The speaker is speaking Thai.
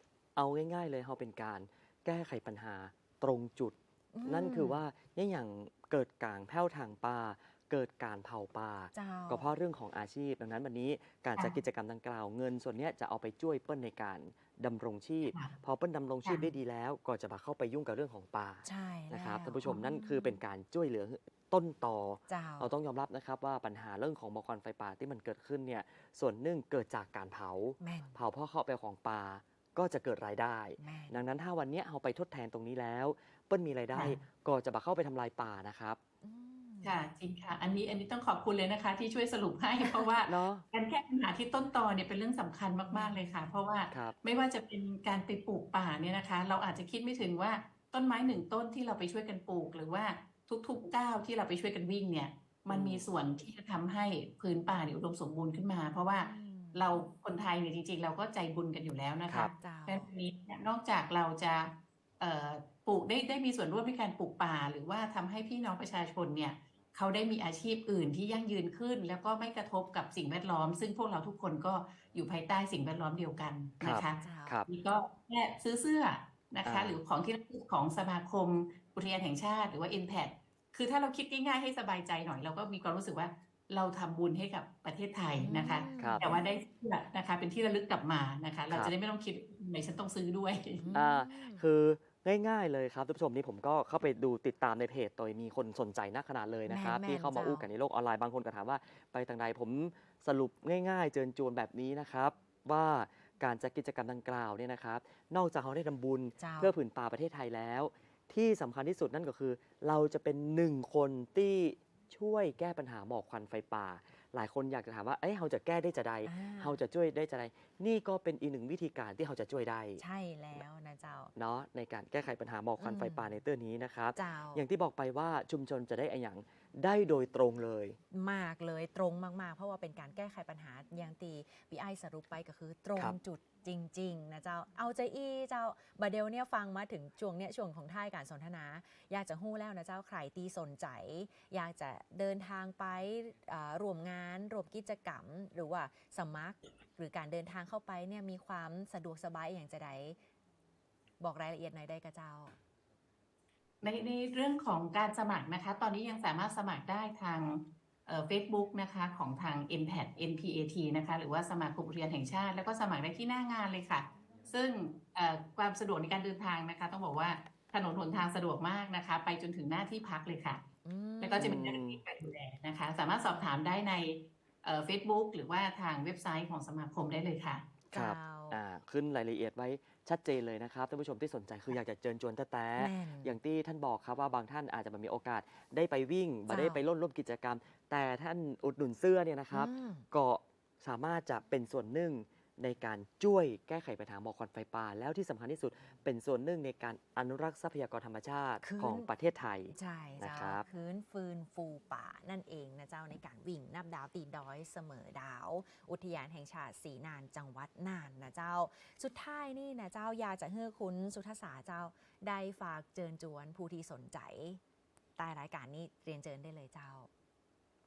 เอาง่าย ๆ เลยเราเป็นการแก้ไขปัญหาตรงจุดมนั่นคือว่าเนี่ยอย่างเกิดการแผ่วทางป่าเกิดการเผาป่าเจ้า ก็เพราะเรื่องของอาชีพ ดังนั้นวันนี้การจัดค่ะกิจกรรมดังกล่าวเงิน ส่วนเนี้ยจะเอาไปช่วยเปิ้ลในการดำรงชีพ ค่ะพอเปิ้ลดำรงชีพค่ะ ได้ดีแล้ว ก็จะมาเข้าไปยุ่งกับเรื่องของป่าใช่นะครับแล้วท่านผู้ชมนั่นคือเป็นการช่วยเหลือต้นตอเจ้า เราต้องยอมรับนะครับว่าปัญหาเรื่องของหมอกควันไฟป่าที่มันเกิดขึ้นเนี่ยส่วนหนึ่งเกิดจากการเผา แม่น เผาเพราะเข้าไปของป่า ก็จะเกิดรายได้แม่นดังนั้นถ้าวันเนี้ยเอาไปทดแทนตรงนี้แล้ว เปิ้ลมีรายได้ค่ะก็จะมาเข้าไปทำลายป่านะครับอืมค่ะจริงค่ะ อันนี้อันนี้ต้องขอบคุณเลยนะคะ ที่ช่วยสรุปให้ เพราะว่าเนาะ การแก้ปัญหาที่ต้นตอเนี่ยเป็นเรื่องสำคัญมากๆเลยค่ะ เพราะว่าครับไม่ว่าจะเป็นการไปปลูกป่าเนี่ยนะคะ เราอาจจะคิดไม่ถึงว่าต้นไม้หนึ่งต้นที่เราไปช่วยกันปลูก หรือว่าทุกๆก้าวที่เราไปช่วยกันวิ่งเนี่ย มันมีส่วนที่จะทำให้พื้นป่าเนี่ยอุดมสมบูรณ์ขึ้นมา เพราะว่าอืม เราคนไทยเนี่ยจริง ๆ เราก็ใจบุญกันอยู่แล้วนะครัคะบ เจ้า เพราะฉะนั้นวันนี้เนี่ยนอกจากเราจะเอ่อปลูกได้ได้มีส่วนร่วมในการปลูกป่า หรือว่าทำให้พี่น้องประชาชนเนี่ยเขาได้มีอาชีพอื่นที่ยั่งยืนขึ้น แล้วก็ไม่กระทบกับสิ่งแวดล้อม ซึ่งพวกเราทุกคนก็อยู่ภายใต้สิ่งแวดล้อมเดียวกันนะคะ เจ้า ครับ นี่ก็แค่ซื้อเสื้อนะคะ อ่า หรือของที่ระลึกของสมาคมอุทยานแห่งชาติ หรือว่า Impact คือถ้าเราคิดง่ายๆให้สบายใจหน่อย เราก็มีความรู้สึกว่า เราทำบุญให้กับประเทศไทยนะคะ ครับแต่ว่าได้เสื้อนะคะ เป็นที่ระลึกกลับมานะคะ เราครับ จะได้ไม่ต้องคิดไหนฉันต้องซื้อด้วย อ่าคือง่ายๆเลยครับท่านผู้ชมนี่ผมก็เข้าไปดูติดตามในเพจโดยมีคนสนใจนักขนาดเลยนะครับ แม่นๆที่เข้ามาเจ้า อู้กันในโลกออนไลน์บางคนก็ถามว่า ไปทางใดผมสรุปง่าย ๆ เจิญจวนแบบนี้นะครับ ว่าการจัดกิจกรรมดังกล่าวเนี่ยนะครับ นอกจากเขาได้ทำบุญ เจ้า เพื่อผืนป่าประเทศไทยแล้ว ที่สำคัญที่สุดนั่นก็คือ เราจะเป็นหนึ่งคนที่ ช่วยแก้ปัญหาหมอกควันไฟป่า หลายคนอยากจะถามว่า เอ้ยเราจะแก้ได้จะใดอ่า เราจะช่วยได้จะใดนี่ก็เป็นอีกหนึ่งวิธีการที่เราจะช่วยได้ใช่แล้วนะเจ้า เนาะในการแก้ไขปัญหาหมอกควันอืมไฟป่าในเตื้อนี้นะครับ เจ้า อย่างที่บอกไปว่าชุมชนจะได้อะอย่าง ได้โดยตรงเลย มากเลยตรงมาก ๆ เพราะว่าเป็นการแก้ไขปัญหาอย่างตีพี่ไอสรุปไปก็คือตรงครับ จุดจริง ๆ นะเจ้าเอาใจอี้เจ้าบาเดลเนี่ยฟังมาถึงช่วงเนี้ยช่วงของท้ายการสนทนา อยากจะหู้แล้วนะเจ้าใครตีสนใจ อยากจะเดินทางไปอ่ารวมงานรวมกิจกรรม หรือว่าสมัคร หรือการเดินทางเข้าไปเนี่ยมีความสะดวกสบายอย่างจะได้บอกรายละเอียดหน่อยได้กะเจ้า ในในเรื่องของการสมัครนะคะ ตอนนี้ยังสามารถสมัครได้ทางเฟซบุ๊กนะคะของทาง MPAT NPAT นะคะหรือว่าสมาคมอุทยานแห่งชาติ แล้วก็สมัครได้ที่หน้างานเลยค่ะ ซึ่งเอ่อความสะดวกในการเดินทางนะคะ ต้องบอกว่าถนนหนทางสะดวกมากนะคะ ไปจนถึงหน้าที่พักเลยค่ะอืมแล้วก็จะมีเจ้าหน้าที่คอยดูแลนะคะ สามารถสอบถามได้ในเฟซบุ๊กหรือว่าทางเว็บไซต์ของสมาคมได้เลยค่ะ ครับเจ้า อ่าขึ้นรายละเอียดไว้ชัดเจนเลยนะครับท่านผู้ชมที่สนใจคืออยากจะเชิญชวนแต่แต่แม่นอย่างที่ท่านบอกครับว่าบางท่านอาจจะไมมีโอกาสได้ไปวิ่งมาเจ้าได้ไปร่วมร่วมกิจกรรม แต่ท่านอุดหนุนเสื้อเนี่ยนะครับ อืม ก็สามารถจะเป็นส่วนหนึ่ง ในการช่วยแก้ไขปัญหาหมอกควันไฟป่า แล้วที่สำคัญที่สุดเป็นส่วนหนึ่งในการอนุรักษ์ทรัพยากรธรรมชาติคืนของประเทศไทยใช่นะเจ้าครับพื้นฟืนฟูป่านั่นเองนะเจ้าในการวิ่งนับดาวตีดอยเสมอดาว อุทยานแห่งชาติสีนานจังหวัดน่านนะเจ้า สุดท้ายนี่นะเจ้าอยากจะให้คุณสุทธสาเจ้าได้ฝากเจิญจวนผู้ที่สนใจใต้รายการนี้เรียนเจิญได้เลยเจ้า